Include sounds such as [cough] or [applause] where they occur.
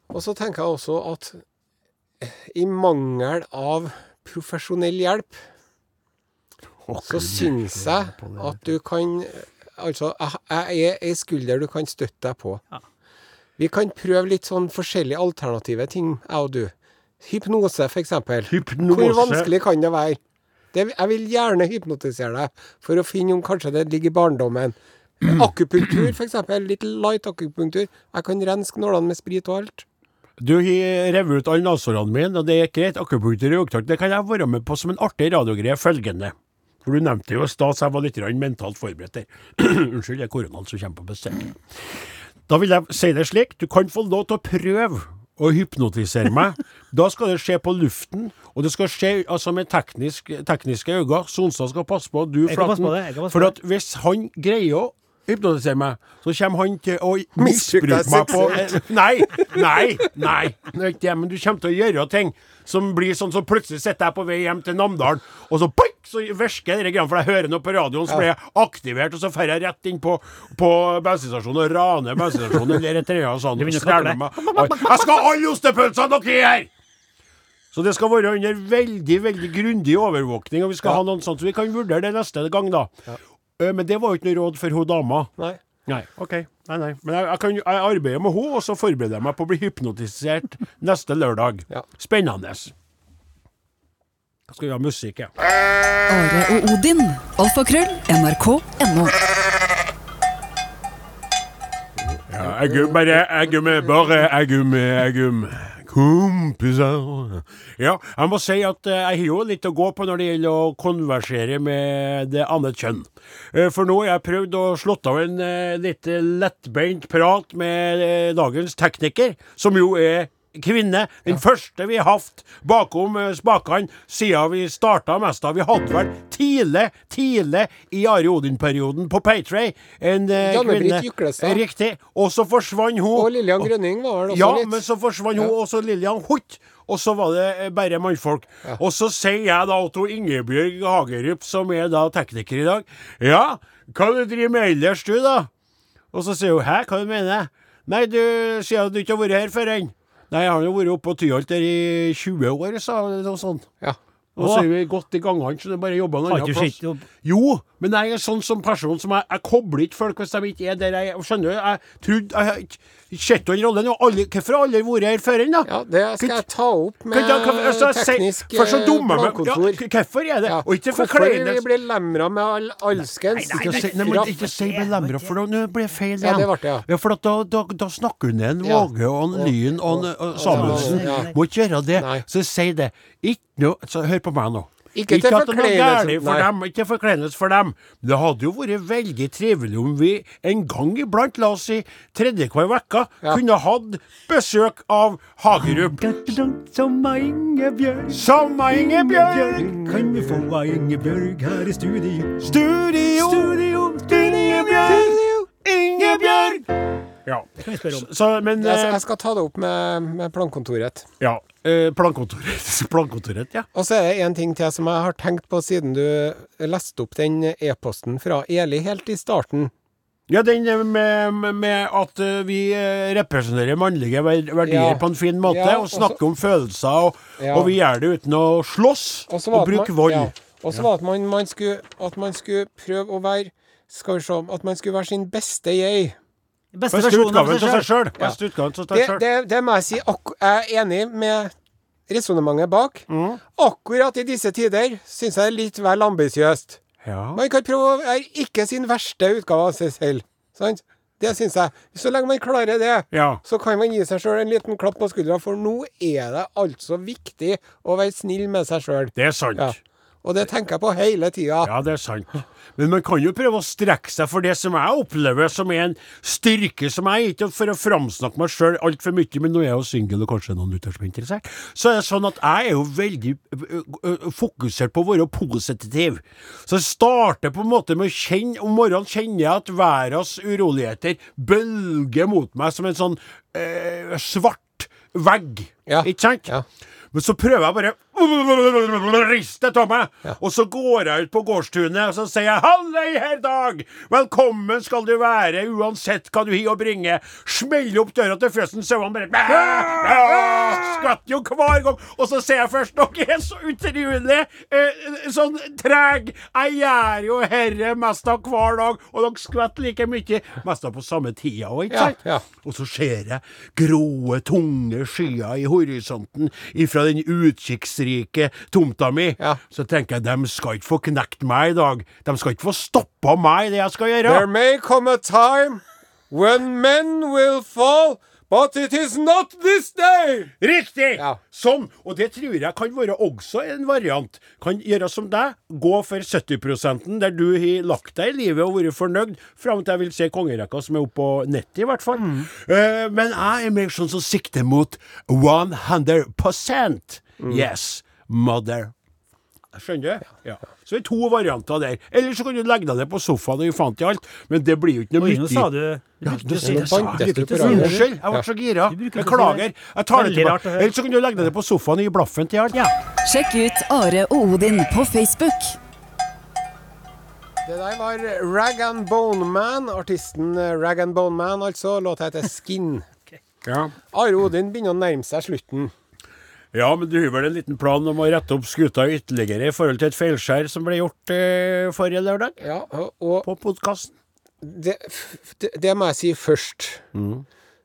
Og så tenker jeg også at i mangel av profesjonell hjelp, så syns jeg at du kan Altså, jeg- jeg er ei skulder du kan støtte deg på. Vi kan prøve litt sånn forskjellige alternative ting, jeg og du. Hypnose, for eksempel. Hypnose. Hvor vanskelig kan det være? Det, jeg vil gjerne hypnotisere deg for å finne om kanskje det ligger i barndommen. Akupunktur, for eksempel. Litt light akupunktur. Jeg kan renske nålene med sprit og alt. Du har revet ut alle nasårene mine, og det er greit. Akupunktur i opptak, det kan jeg være med på som en artig radiogreie følgende. For du nevnte jo i stad, så jeg var litt grann mentalt forberedt der. [clears throat] Unnskyld, det er koronaen som kommer på besøk. Da vil jeg si det slik, du kan få lov til å prøve å [laughs] hypnotisere meg. Da skal det skje på luften, og det skal skje altså, med teknisk, tekniske øyne. Sonstad skal passe på, du Jeg kan passe Flaten. på det, jeg kan passe For på at hvis han greier å hypnotisere meg, så kommer han til å Misbruke deg misbruke meg på Nei, nei, nei. Det er ikke det, men du kommer til å gjøre ting som blir sånn som plutselig sitter jeg på vei hjem til Namdalen, og så boink, så virker det greiene, for jeg hører noe på radioen, så blir jeg aktivert, og så drar jeg rett inn på, på bensinstasjonen og raner bensinstasjonen eller et eller annet sånt. Du begynner å sånn, kakle. Stjeler meg. Jeg skal ha alle ostepølsene dere har her! Så det skal være under veldig veldig grundig overvåkning, og vi skal ha noen sånt, så vi kan vurdere det neste gang, da. Eh, Men det var jo ikke noe råd for hun dama. Nei. Nei. OK. Nei, nei. Men jeg, jeg, kan, jo- jeg arbeider med henne, og så forbereder jeg meg på å bli hypnotisert [laughs] neste lørdag. Ja. Spennende. Da skal vi ha musikk, ja. Are og Odin. Alfakrøll. NRK.no. ja eggum, bare eggum, bare eggum, eggum. Kompiser Ja, jeg må si at eh, jeg har jo litt å gå på når det gjelder å konversere med det annet kjønn. Eh, For nå har jeg prøvd å slått av en eh, litt lettbeint prat med eh, dagens tekniker, som jo er kvinne. Den første vi har hatt bakom eh, spakene siden vi starta mesta. Vi hadde vel tidlig, tidlig i Ari Odin-perioden på Paytray en eh, Janne-Britt kvinne. Juklestad. Riktig. Og så forsvant hun. Og Lillian Grønning var vel også Ja, litt. men så forsvant hun, Ja. og så Lillian Hutt. Og så var det eh, bare mannfolk. Og så sier jeg da Otto Ingebjørg Hagerup, som er da tekniker i dag, ja, hva du driver med ellers, du, da? Og så sier hun hæ, hva du mener jeg? Nei, du sier at du ikke har vært her før enn. Nei, jeg har jo vært oppe på Tyholt der i 20 år, sa hun, eller noe sånt. Ja. Og så er vi godt i gangene, så det er bare å jobbe en Har annen ikke plass. sett opp- Jo, men jeg er sånn som person som jeg, jeg kobler ikke folk hvis de ikke er der jeg Skjønner du? Jeg trodde jeg har ikke sett den rollen. og aldri- Hvorfor har alle vært her før enn, da? ja, det skal jeg ta opp Kan med ikke- kan- altså, jeg sier- teknisk for så eh, dumme med- plankontor. Ja, hvorfor er det? Ja. Og ikke for Hvorfor kleinest. vi blir lemra med all, alskens Ikke si- nei, men Ikke si belemra, for da nå blir det feil Ja, igjen. det ble det, ja. for at da, da, da snakker hun ned en Ja. Våge og en Lyn og en og Samuelsen. Ja. Må ikke gjøre det. Nei. Så si det. Ikke noe så Hør på meg nå. Ikke til at det er noe forkleinelse, gærlig for nei. dem, ikke forkleinelse for dem. Men det hadde jo vært veldig trivelig om vi en gang iblant, la oss si tredje hver uke, Ja. kunne hatt besøk av Hagerup. Som av Ingebjørg, Som av Ingebjørg! kan vi få av Ingebjørg her i studio? Studio! Studio, Ingebjørg! Ingebjørg! Ja. Kan jeg spørre om? Så, men Jeg, eh, jeg skal ta det opp med, med plankontoret. Ja. Eh, plankontoret. [laughs] plankontoret, ja. Og så er det en ting til som jeg har tenkt på siden du leste opp den e-posten fra Eli helt i starten. Ja, den eh, med, med- med at eh, vi eh, representerer mannlige ver- verdier Ja. på en fin måte, Ja, og og så- snakker om følelser, og, Ja. og vi gjør det uten å slåss Og og, så var det at bruke man- vold. ja. Og så var det at man, man skulle, at man skulle prøve å være Skal vi se At man skulle være sin beste jeg. Beste Beste versjonen av utgaven til seg selv. seg sjøl. Beste utgaven til Det, seg sjøl. det, det må jeg si. akku- Jeg er enig med resonnementet bak. Mm. Akkurat i disse tider syns jeg det er litt vel ambisiøst. Ja. Man kan prøve å være ikke sin verste utgave av seg selv. Sant? Det syns jeg. Så lenge man klarer det, Ja. så kan man gi seg sjøl en liten klapp på skuldra, for nå er det altså viktig å være snill med seg sjøl. Det er sant. Ja. Og det tenker jeg på hele tida. Ja, det er sant. Men man kan jo prøve å strekke seg for det som jeg opplever som er en styrke som jeg ikke For å framsnakke meg sjøl altfor mye, men nå er jeg jo singel og kanskje noen lytter som er interessert, så er det sånn at jeg er jo veldig ø, ø, ø, fokusert på å være positiv. Så jeg starter på en måte med å kjenne Om morgenen kjenner jeg at verdens uroligheter bølger mot meg som en sånn eh, svart vegg. Ja. Ikke sant? Ja. Men så prøver jeg bare Riste av meg! Og så går jeg ut på gårdstunet og så sier jeg 'Hallei, herr Dag! Velkommen skal du være, uansett hva du har å bringe'. Smeller opp døra til fjøsen, sauene bare «Bæ! Bæ!» Skvatter jo hver gang. Og så sier jeg først 'Dere er så utrolig eh, sånn treg'. Jeg gjør jo herre mest av hver dag, og dere skvetter like mye. Mest av på samme tida òg, ikke Ja, sant? ja. Og så ser jeg gråe, tunge skyer i horisonten ifra den utkikksrike tomta mi. Ja. Så tenker jeg, de skal ikke få knekt meg i dag. De skal ikke få stoppa meg i det jeg skal gjøre. There may come a time when men will fall, but it is not this day! Riktig! Ja. Sånn. Og det tror jeg kan være også en variant. Kan gjøre som deg, gå for 70 der du har lagt deg i livet og vært fornøyd, fram til jeg vil se kongerekka som er oppe på 90, i hvert fall. Eh, men jeg er mer sånn som sikter mot 100 Mm. Yes, mother. Skjønner du? Ja. Så det er to varianter der. Eller så kan du legge deg ned på sofaen og gi faen til alt, men det blir jo ikke noe Oi, nå nyttig. sa du Ja, du Du sånn. sier det nå bandt sa jeg. du på radioen. Unnskyld, jeg ble så gira. Du bruker ikke å si Beklager. det. Jeg tar det Veldig rart tilbake. å høre. Eller så kan du legge deg ned på sofaen og gi blaffen til alt. Ja. Sjekk ut Are og Odin på Facebook. Det der var Rag and Bone Man, artisten Rag and Bone Man, altså. Låta heter Skin. Ja. Are Odin begynner å nærme seg slutten. men du har vel en liten plan om å rette opp skuta ytterligere i forhold til et feilskjær som ble gjort eh, forrige lørdag? Ja, og- og På podkasten? det, f- det, det må jeg si først. Mm.